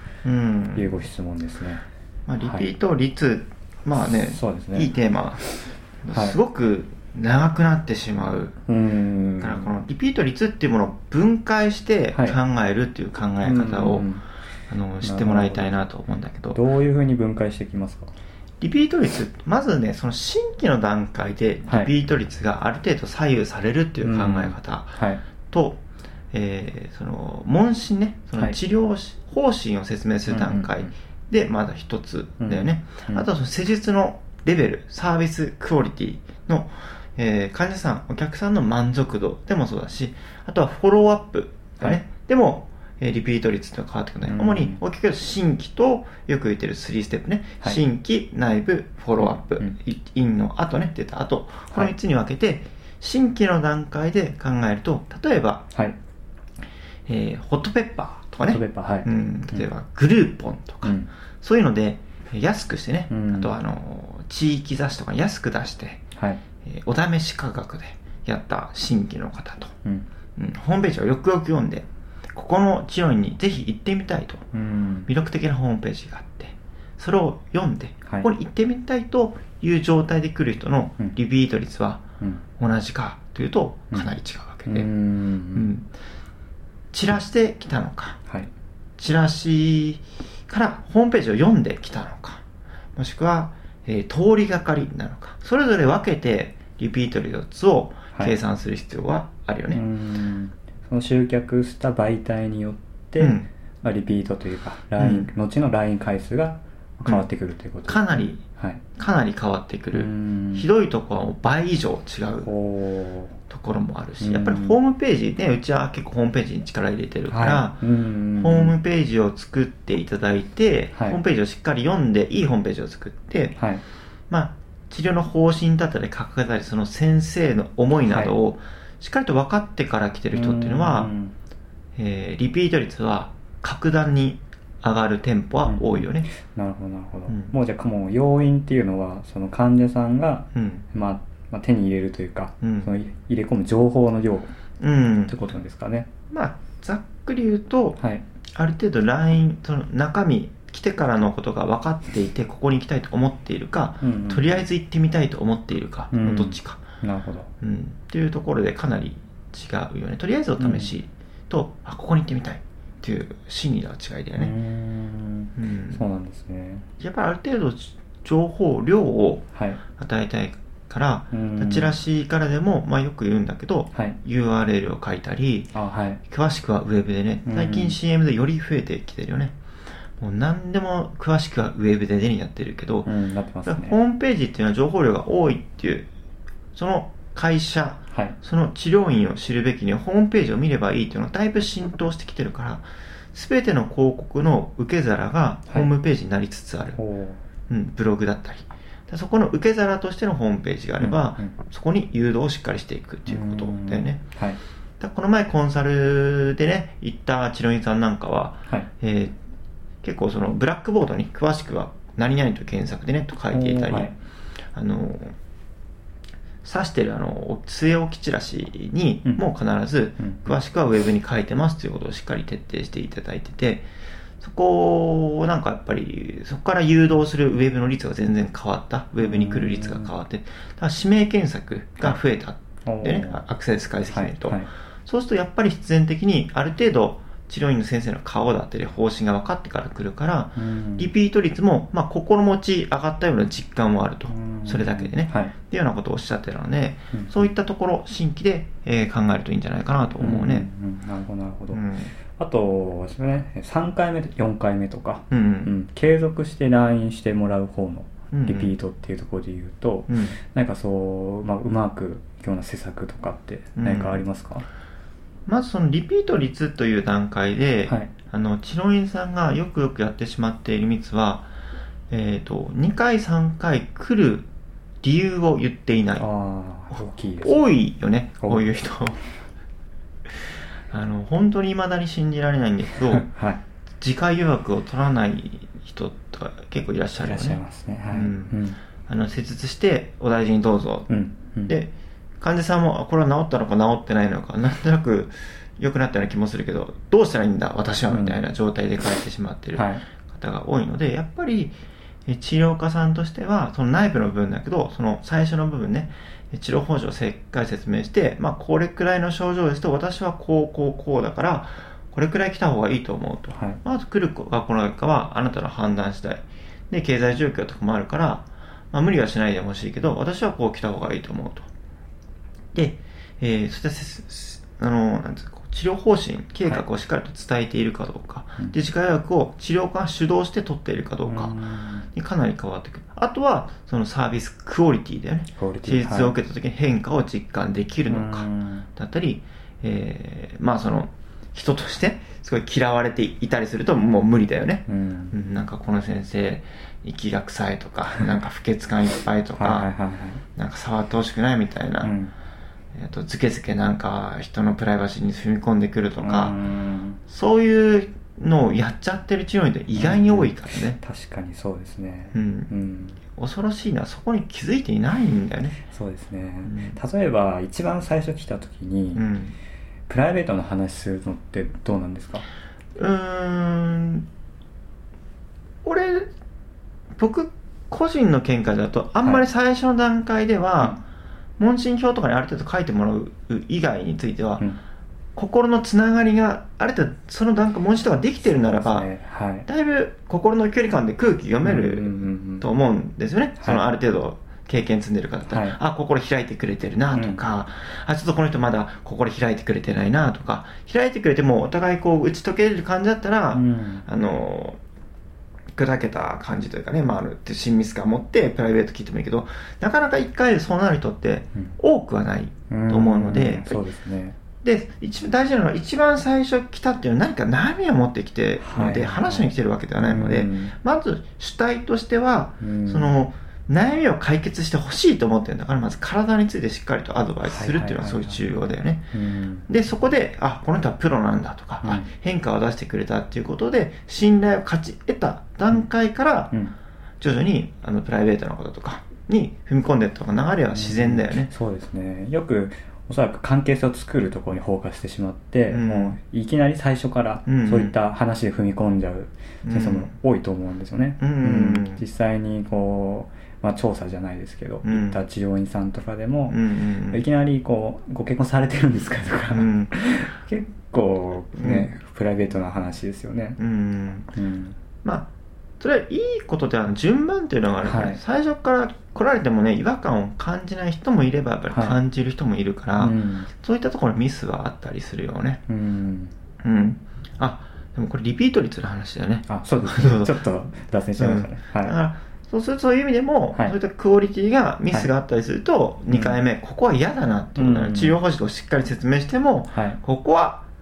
うん。というご質問ですね、まあ、リピート率、まあね、そうですね。いいテーマ。はい。すごく長くなってしまう。うーん。だからこのリピート率っていうものを分解して考はい。えるっていう考え方を、うんあの知ってもらいたいなと思うんだけど。ど。ういうふうに分解していきますか？リピート率まずねその新規の段階でリピート率がある程度左右されるっていう考え方、はい。と、えーその問診ねそのはい。治療し方針を説明する段階でまだ一つだよね、うん。あとはその施術のレベルサービスクオリティの、えー患者さんお客さんの満足度でもそうだしあとはフォローアップだね、はい。でも、えーリピート率っていうのは変わってくるね、うん。主に大きく言うと新規とよく言ってる3ステップね、はい。新規内部フォローアップ、うん。いインの後ねって言った後このはい3つに分けて、新規の段階で考えると例えばはい。えーホットペッパーとかね。ホットペッパーはい。うん、例えばグルーポンとか、うん。そういうのでえー安くしてね、うん。あとはあの地域雑誌とか安く出して、はい。えーお試し価格でやった新規の方と、うん。うん、ホームページをよくよく読んでここの治療院にぜひ行ってみたいと。うん。魅力的なホームページがあってそれを読んで、はい。ここに行ってみたいという状態で来る人のうん。リピート率はうん。同じかというとかなり違うわけで、うん。うんチラシで来たのか。はい。チラシからホームページを読んできたのか。もしくは、えー通りがかりなのか。それぞれ分けてリピート率をはい。計算する必要はあるようね、ん。その集客した媒体によって、うん。まあ、リピートというか LINE、後の LINE 回数が変わってくるということ。ですかなりはい。かなり変わってくる、うん。ひどいところはもう倍以上違う。おところもあるし、うん。やっぱりホームページねうちは結構ホームページに力入れてるから、はい。うん。ホームページを作っていただいて、はい。ホームページをしっかり読んでいいホームページを作って、はい。まあ、治療の方針だったり書かれたりその先生の思いなどをしっかりと分かってから来てる人っていうのは、ん。えーリピート率は格段に上がる店舗は多いよね。なるほどなるほど、うん。もうじゃあもう要因っていうのはその患者さんが、うん。まあまあ、手に入れるというか、うん。その入れ込む情報の量うん。って。ことなんですかね。まあ、ざっくり言うと、はい。ある程度 LINE、その中身、来てからのことが分かっていて、ここに行きたいと思っているか、うんうん。とりあえず行ってみたいと思っているかうんのどっちか。なるほど。うん。っていうところでかなり違うよね。とりあえずお試しと、あ、ここに行ってみたい。っていう心理の違いだよね。ん。うん。そうなんですね。やっぱりある程度情報量をはい。与えたいから、うん。チラシからでも、まあ、よく言うんだけど、はい。URL を書いたり、あはい。詳しくはウェブでねうん、最近 CM でより増えてきてるよね。もう何でも詳しくはウェブででにやってるけど、ね。ホームページっていうのは情報量が多いっていう、その会社、はい。その治療院を知るべきにはホームページを見ればいいっていうのがだいぶ浸透してきてるから、すべての広告の受け皿がホームページになりつつある。おー。うん、ブログだったり。でそこの受け皿としてのホームページがあれば、うんうん。そこに誘導をしっかりしていくっていうことだよね。はい。だこの前コンサルでね、行った治療院さんなんかは、はい。えー結構そのブラックボードに詳しくは何々と検索でねと書いていたり、はい。あの指してるあの据え置きチラシにうん。もう必ずうん。詳しくはウェブに書いてますということをしっかり徹底していただいててそこをなんかやっぱりそこから誘導するウェブの率が全然変わった。ウェブに来る率が変わって。だ指名検索が増えたでね。アクセス解析見ると、はいはい。そうするとやっぱり必然的にある程度治療院の先生の顔だったり方針が分かってから来るから、うん。リピート率も、まあ、心持ち上がったような実感もあると、うん。それだけでね、はい。っていうようなことをおっしゃってたので、うん。そういったところ、新規で、えー考えるといいんじゃないかなと思うね。うんうんうん。なるほどなるほど、うんあとですね。3回目4回目とか、うん。うん。継続して来院してもらう方のうんリピートっていうところで言うと、うん。なんかそう、まあ、うまくいくような施策とかって何かありますか、まずそのリピート率という段階で、はい。あの治療院さんがよくよくやってしまっているミスは、えー、と2回3回来る理由を言っていない。ああ大きいです多いよねこういう人あの本当に未だに信じられないんですけど はい。次回予約を取らない人とか結構いらっしゃいらっるよねしゃいますね。はい、うん。うん。あの施術してお大事にどうぞ、で患者さんもあこれは治ったのか治ってないのか なんとなく良くなったような気もするけどどうしたらいいんだ私はみたいな状態で帰ってしまっているはい。方が多いのでやっぱりえ治療家さんとしてはその内部の部分だけどその最初の部分ねえ治療方針をしっかり説明して、まあ、これくらいの症状ですと私はこうこうこうだからこれくらい来た方がいいと思うと、はい。まあ、あと来るか来ないかはあなたの判断次第。で経済状況とかもあるから、まあ、無理はしないでほしいけど私はこう来た方がいいと思うと。で、えー、そしてあのなんですか治療方針計画をしっかりと伝えているかどうか、うん。で次回予約を治療家が主導して取っているかどうか。ん。にかなり変わってくる。あとはそのサービスクオリティだよね手術を受けた時に変化を実感できるのか。うんだったり、えーまあその人としてすごい嫌われていたりするともう無理だよね、ううんん、なんかこの先生息が臭いとか なんか不潔感いっぱいとか、はいはいはいはい。なんか触ってほしくないみたいな、うんえー、とずけずけなんか人のプライバシーに踏み込んでくるとか、うん。そういうのをやっちゃってる治療院って意外に多いからね、確かにそうですね。うん。うん。恐ろしいのはそこに気づいていないんだよね。そうですね、ん。例えば一番最初来た時に、うん。プライベートの話するのってどうなんですか？うーん。俺僕個人の見解だとあんまり最初の段階では、問診票とかにある程度書いてもらう以外については、うん。心のつながりがある程度その段階問診とかできてるならば、ね。はい。だいぶ心の距離感で空気読めうんうんるうんと思うんですよね、い。そのある程度経験積んでる方。だったら、はい。あ心開いてくれてるなとか、あちょっとこの人まだ心開いてくれてないなとか開いてくれてもお互いこう打ち解ける感じだったら、うん。あの砕けた感じというかね、まあ、あるって親密感を持ってプライベート聞いてもいいけどなかなか一回でそうなる人ってうん。多くはないと思うので、やっぱりそうですね。で一番大事なのは一番最初来たっていうのは何か悩みを持ってきてるので、はい。話しに来てるわけではないので、うん。まず主体としては、うん。その悩みを解決してほしいと思ってるんだからまず体についてしっかりとアドバイスするっていうのはすごい重要だよね。うん。でそこであこの人はプロなんだとか、あうん。変化を出してくれたっていうことで信頼を勝ち得た段階から、うん。徐々にあのプライベートなこととかに踏み込んでいった流れは自然だよね。そうですね。よくおそらく関係性を作るところにフォーカスしてしまって、うん。もういきなり最初からうん。そういった話で踏み込んじゃううん先生も多いと思うんですよね、うん。実際にこう、まあ、調査じゃないですけど、うん。行った治療院さんとかでもう、んうんいきなりこうご結婚されてるんですかとか、うん。結構ね、プライベートな話ですよね。う、ん。うん。まあそれはいいことでは順番っていうのがあるから、はい。最初から来られてもね違和感を感じない人もいればやっぱりはい。感じる人もいるから、うん。そういったところにミスはあったりするよね。うん。うん。あでもこれリピート率の話だよね。あそうですね。ちょっと脱線しちゃいましたね、はだからそうするとそういう意味でも、はい。そういったクオリティがミスがあったりすると、い。2回目、ここは嫌だなっていううん。治療方針をしっかり説明しても、いはい。ここは、